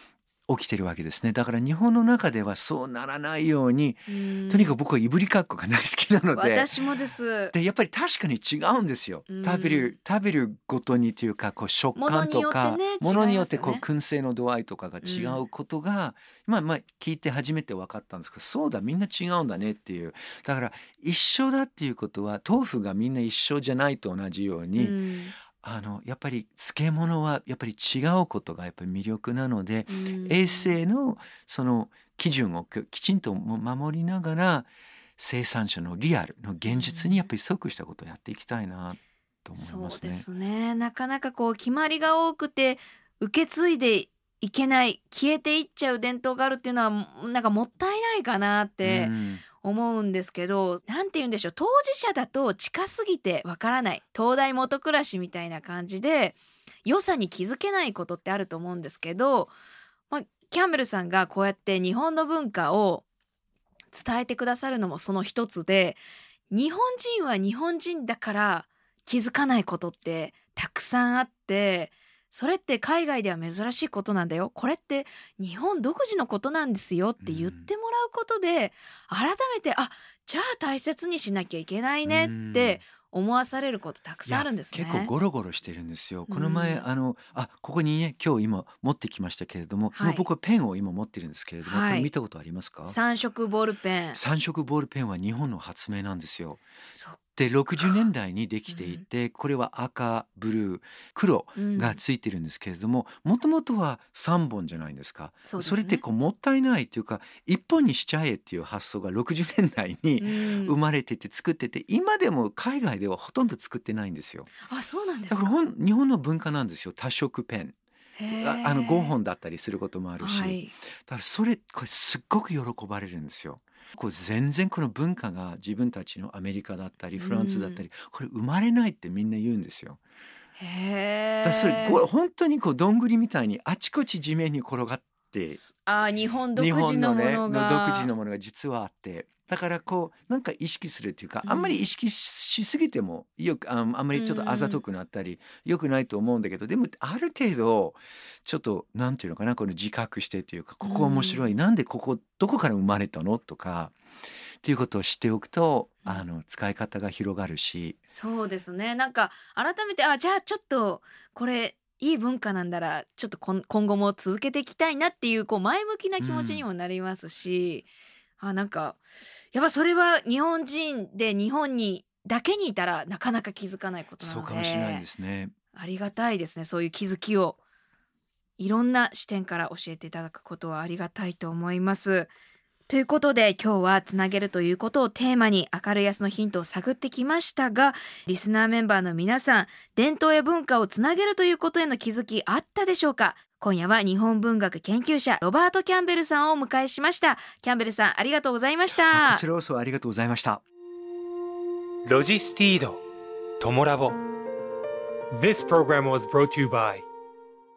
起きてるわけですね。だから日本の中ではそうならないようにうん。とにかく僕はいぶりかっこが大好きなので。私もです。でやっぱり確かに違うんですよ、うん。食べる食べるごとにというかこう食感とかものによってねものによってこう燻製の度合いとかが違うことが、まあまあ聞いて初めて分かったんですけどそうだみんな違うんだねっていう。だから一緒だっていうことは豆腐がみんな一緒じゃないと同じように、うんあのやっぱり漬物はやっぱり違うことがやっぱり魅力なので、うん。衛生のその基準をききちんと守りながら生産者のリアルの現実にやっぱり即したことをやっていきたいなと思いそうますね。ですね。なかなかこう決まりが多くて受け継いでいけない消えていっちゃう伝統があるっていうのはなんかもったいないかなってうん思うんですけど、なんて言うんでしょう当事者だと近すぎてわからない東大元暮らしみたいな感じで良さに気づけないことってあると思うんですけど、まあ、キャンベルさんがこうやって日本の文化を伝えてくださるのもその一つで日本人は日本人だから気づかないことってたくさんあってそれって海外では珍しいことなんだよこれって日本独自のことなんですよって言ってもらうことで、改めてあじゃあ大切にしなきゃいけないねって思わされることたくさんあるんですね。結構ゴロゴロしてるんですよ。この前、うんあのあここにね今日今持ってきましたけれども、はいもう僕はペンを今持ってるんですけれども、はい見たことありますか？三色ボールペン三色ボールペンは日本の発明なんですよ。そっで60年代にできていて、これは赤ブルー黒うん。がついてるんですけれどももともとは3本じゃないですか。それってこうもったいないというか1本にしちゃえっていう発想が60年代にうん。生まれてて作ってて今でも海外ではほとんど作ってないんですよ。あそうなんですだか日本の文化なんですよ。多色ペン。あの5本だったりすることもあるし、はい。だからそれこれすっごく喜ばれるんですよこう全然この文化が自分たちのアメリカだったりフランスだったり、これ生まれないってみんな言うんですよ。へだそれ本当にこうどんぐりみたいにあちこち地面に転がってあー日本独日自のも本のが独自のものが実はあってだからこうなんか意識するっていうか、うん。あんまり意識ししすぎてもよくああんまりちょっとあざとくなったり、よくないと思うんだけどでもある程度ちょっとなんていうのかなこの自覚してっていうかここ面白い、なんでここどこから生まれたの？とかっていうことを知っておくとあの使い方が広がるし。そうですね。なんか改めてあじゃあちょっとこれいい文化なんだらちょっと今後も続けていきたいなっていうこう前向きな気持ちにもなりますし、あなんかやっぱそれは日本人で日本にだけにいたらなかなか気づかないことなのでそうかもしれないですね。ありがたいですねそういう気づきをいろんな視点から教えていただくことはありがたいと思います。ということで今日はつなげるということをテーマに明るい安のヒントを探ってきましたがリスナーメンバーの皆さん伝統や文化をつなげるということへの気づきあったでしょうか？今夜は日本文学研究者ロバート・キャンベルさんをお迎えしました。キャンベルさんありがとうございました。あこちらこそありがとうございました。ロジスティードトモラボ。This program was brought to you by